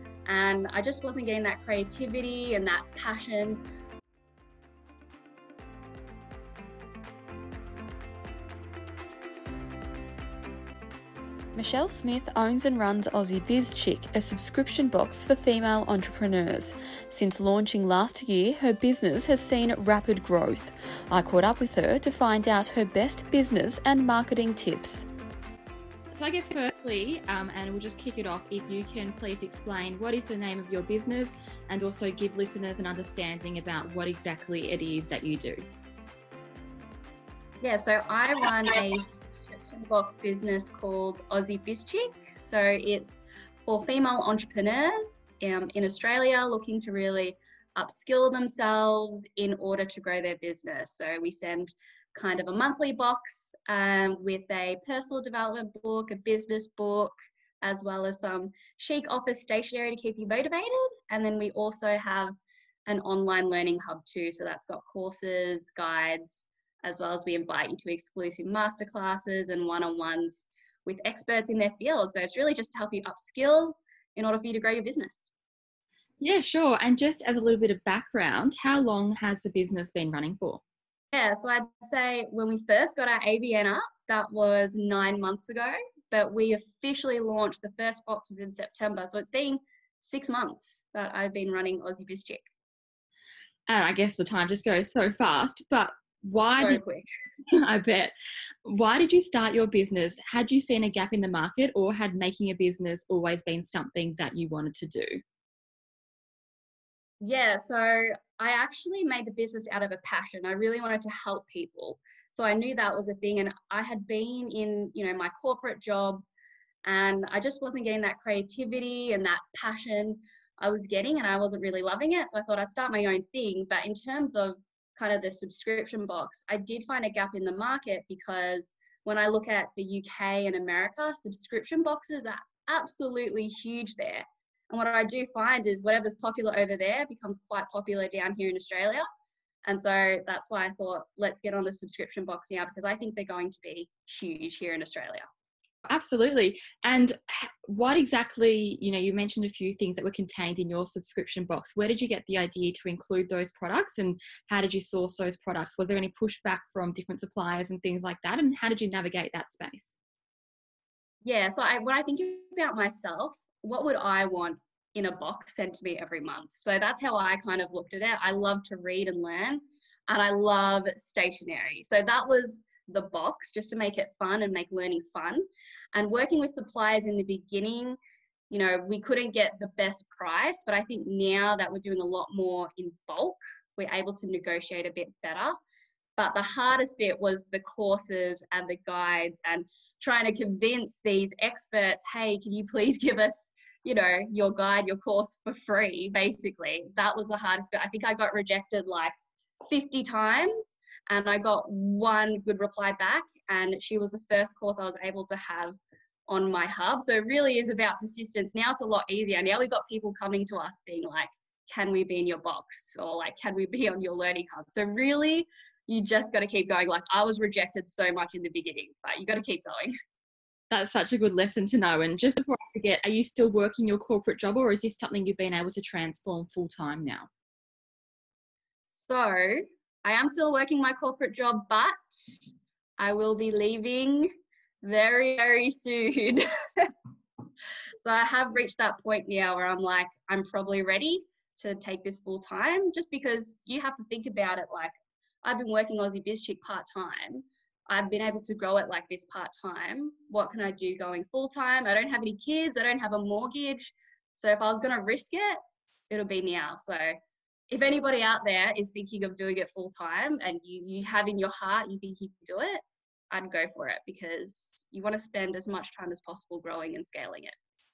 and I just wasn't getting that creativity and that passion. Michelle Smith owns and runs Aussie Biz Chick, a subscription box for female entrepreneurs. Since launching last year, her business has seen rapid growth. I caught up with her to find out her best business and marketing tips. So, I guess firstly, um, and we'll just kick it off, if you can please explain what is the name of your business and also give listeners an understanding about what exactly it is that you do. Yeah, so I run a box business called Aussie BizChick. So it's for female entrepreneurs um, in Australia looking to really upskill themselves in order to grow their business. So we send kind of a monthly box um, with a personal development book, a business book, as well as some chic office stationery to keep you motivated. And then we also have an online learning hub too. So that's got courses, guides, as well as we invite you to exclusive masterclasses and one on ones with experts in their field. So it's really just to help you upskill in order for you to grow your business. Yeah, sure. And just as a little bit of background, how long has the business been running for? Yeah, so I'd say when we first got our ABN up, that was nine months ago, but we officially launched the first box was in September. So it's been six months that I've been running Aussie BizChick. And I guess the time just goes so fast. But why did quick. I bet. Why did you start your business? Had you seen a gap in the market or had making a business always been something that you wanted to do? Yeah, so I actually made the business out of a passion. I really wanted to help people. So I knew that was a thing and I had been in, you know, my corporate job and I just wasn't getting that creativity and that passion I was getting and I wasn't really loving it. So I thought I'd start my own thing, but in terms of kind of the subscription box, I did find a gap in the market because when I look at the UK and America, subscription boxes are absolutely huge there. And what I do find is whatever's popular over there becomes quite popular down here in Australia. And so that's why I thought, let's get on the subscription box now because I think they're going to be huge here in Australia. Absolutely. And what exactly, you know, you mentioned a few things that were contained in your subscription box. Where did you get the idea to include those products and how did you source those products? Was there any pushback from different suppliers and things like that? And how did you navigate that space? Yeah, so I, when I think about myself, what would I want in a box sent to me every month? So that's how I kind of looked at it. I love to read and learn, and I love stationery. So that was the box just to make it fun and make learning fun. And working with suppliers in the beginning, you know, we couldn't get the best price, but I think now that we're doing a lot more in bulk, we're able to negotiate a bit better. But the hardest bit was the courses and the guides and trying to convince these experts, hey, can you please give us, you know, your guide, your course for free, basically. That was the hardest bit. I think I got rejected like 50 times and I got one good reply back, and she was the first course I was able to have on my hub. So it really is about persistence. Now it's a lot easier. Now we've got people coming to us being like, can we be in your box? Or like, can we be on your learning hub? So really, you just got to keep going. Like I was rejected so much in the beginning, but you got to keep going. That's such a good lesson to know. And just before I forget, are you still working your corporate job or is this something you've been able to transform full time now? So I am still working my corporate job, but I will be leaving very, very soon. so I have reached that point now where I'm like, I'm probably ready to take this full time just because you have to think about it like I've been working Aussie Biz Chick part time. I've been able to grow it like this part time. What can I do going full time? I don't have any kids, I don't have a mortgage. So if I was going to risk it, it'll be now. So if anybody out there is thinking of doing it full time and you, you have in your heart you think you can do it, I'd go for it because you want to spend as much time as possible growing and scaling it.